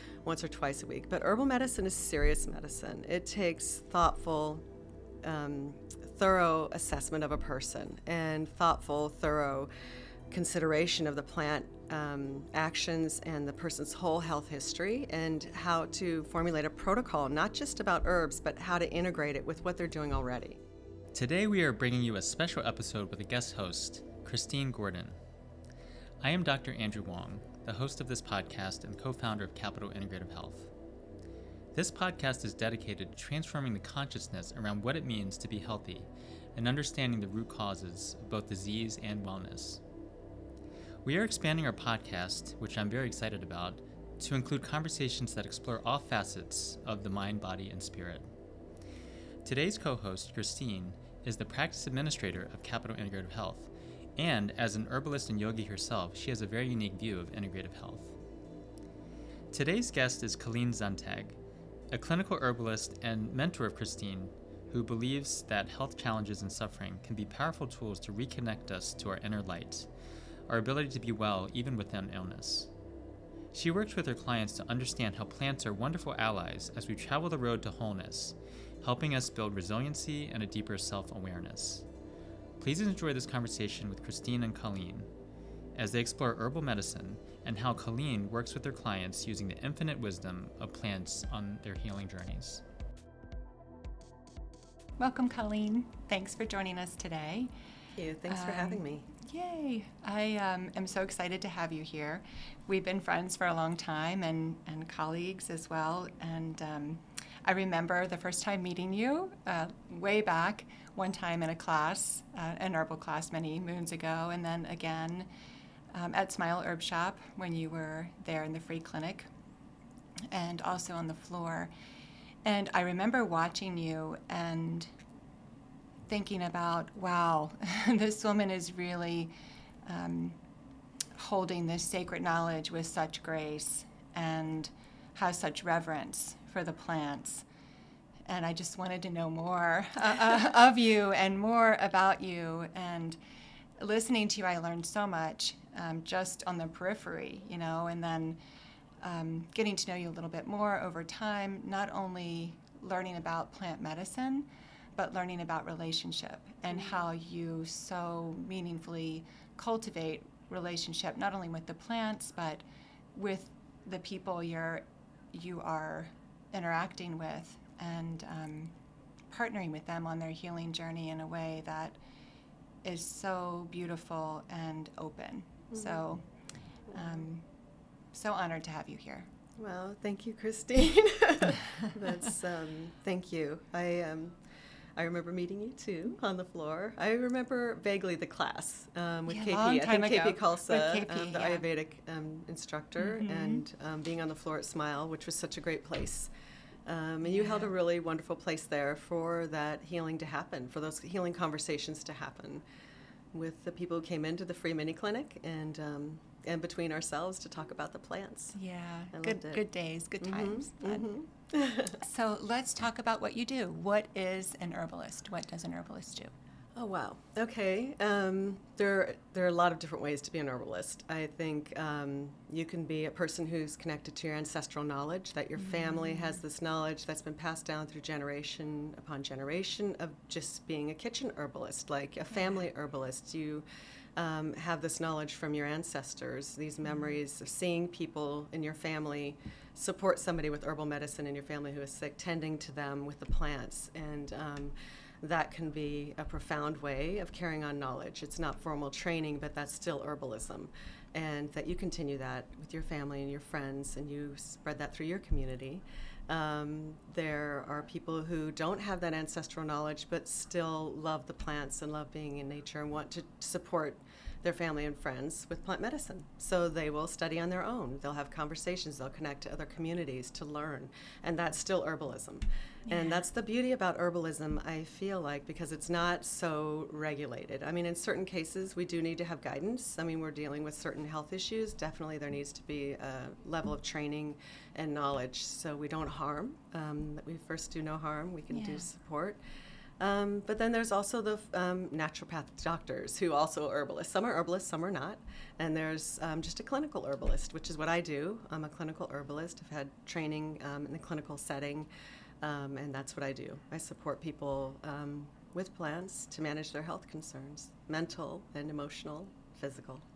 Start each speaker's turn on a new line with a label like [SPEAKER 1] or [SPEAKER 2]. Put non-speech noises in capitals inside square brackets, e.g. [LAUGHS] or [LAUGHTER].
[SPEAKER 1] once or twice a week. But herbal medicine is serious medicine. It takes thoughtful, um, thorough assessment of a person and thoughtful, thorough consideration of the plant um, actions and the person's whole health history and how to formulate a protocol, not just about herbs, but how to integrate it with what they're doing already.
[SPEAKER 2] Today, we are bringing you a special episode with a guest host, Christine Gordon. I am Dr. Andrew Wong, the host of this podcast and co founder of Capital Integrative Health. This podcast is dedicated to transforming the consciousness around what it means to be healthy and understanding the root causes of both disease and wellness. We are expanding our podcast, which I'm very excited about, to include conversations that explore all facets of the mind, body, and spirit. Today's co host, Christine, is the practice administrator of Capital Integrative Health, and as an herbalist and yogi herself, she has a very unique view of integrative health. Today's guest is Colleen Zuntag, a clinical herbalist and mentor of Christine, who believes that health challenges and suffering can be powerful tools to reconnect us to our inner light our ability to be well even within illness. She works with her clients to understand how plants are wonderful allies as we travel the road to wholeness, helping us build resiliency and a deeper self awareness. Please enjoy this conversation with Christine and Colleen as they explore herbal medicine and how Colleen works with her clients using the infinite wisdom of plants on their healing journeys.
[SPEAKER 3] Welcome, Colleen. Thanks for joining us today.
[SPEAKER 1] Thank you. Thanks um, for having um, me.
[SPEAKER 3] Yay! I um, am so excited to have you here. We've been friends for a long time and, and colleagues as well. And um, I remember the first time meeting you uh, way back, one time in a class, uh, an herbal class many moons ago, and then again um, at Smile Herb Shop when you were there in the free clinic and also on the floor. And I remember watching you and thinking about, wow, [LAUGHS] this woman is really um, holding this sacred knowledge with such grace and has such reverence for the plants. And I just wanted to know more [LAUGHS] uh, uh, of you and more about you. And listening to you, I learned so much um, just on the periphery, you know, and then um, getting to know you a little bit more over time, not only learning about plant medicine, but learning about relationship and mm-hmm. how you so meaningfully cultivate relationship not only with the plants but with the people you're you are interacting with and um, partnering with them on their healing journey in a way that is so beautiful and open. Mm-hmm. So, um, so honored to have you here.
[SPEAKER 1] Well, thank you, Christine. [LAUGHS] [LAUGHS] That's um, thank you. I um, I remember meeting you too on the floor. I remember vaguely the class um, with yeah, KP. I think ago. KP Khalsa, KP, um, the yeah. Ayurvedic um, instructor, mm-hmm. and um, being on the floor at Smile, which was such a great place. Um, and you held a really wonderful place there for that healing to happen, for those healing conversations to happen with the people who came into the free mini clinic and um, and between ourselves to talk about the plants.
[SPEAKER 3] Yeah, I good good days, good mm-hmm. times. Mm-hmm. [LAUGHS] so let's talk about what you do. What is an herbalist? What does an herbalist do?
[SPEAKER 1] Oh wow. Okay. Um, there there are a lot of different ways to be an herbalist. I think um, you can be a person who's connected to your ancestral knowledge. That your mm-hmm. family has this knowledge that's been passed down through generation upon generation of just being a kitchen herbalist, like a family herbalist. You um, have this knowledge from your ancestors, these mm-hmm. memories of seeing people in your family support somebody with herbal medicine in your family who is sick, tending to them with the plants. And um, that can be a profound way of carrying on knowledge. It's not formal training, but that's still herbalism. And that you continue that with your family and your friends, and you spread that through your community. Um, there are people who don't have that ancestral knowledge but still love the plants and love being in nature and want to support their family and friends with plant medicine. So they will study on their own. They'll have conversations. They'll connect to other communities to learn, and that's still herbalism.
[SPEAKER 3] Yeah.
[SPEAKER 1] And that's the beauty about herbalism, I feel like, because it's not so regulated. I mean, in certain cases, we do need to have guidance. I mean, we're dealing with certain health issues. Definitely, there needs to be a level of training and knowledge so we don't harm, um, that we first do no harm, we can
[SPEAKER 3] Yeah.
[SPEAKER 1] do support. Um, but then there's also the um, naturopath doctors who also are herbalists. Some are herbalists, some are not. And there's um, just a clinical herbalist, which is what I do. I'm a clinical herbalist. I've had training um, in the clinical setting, um, and that's what I do. I support people um, with plants to manage their health concerns mental and emotional, physical,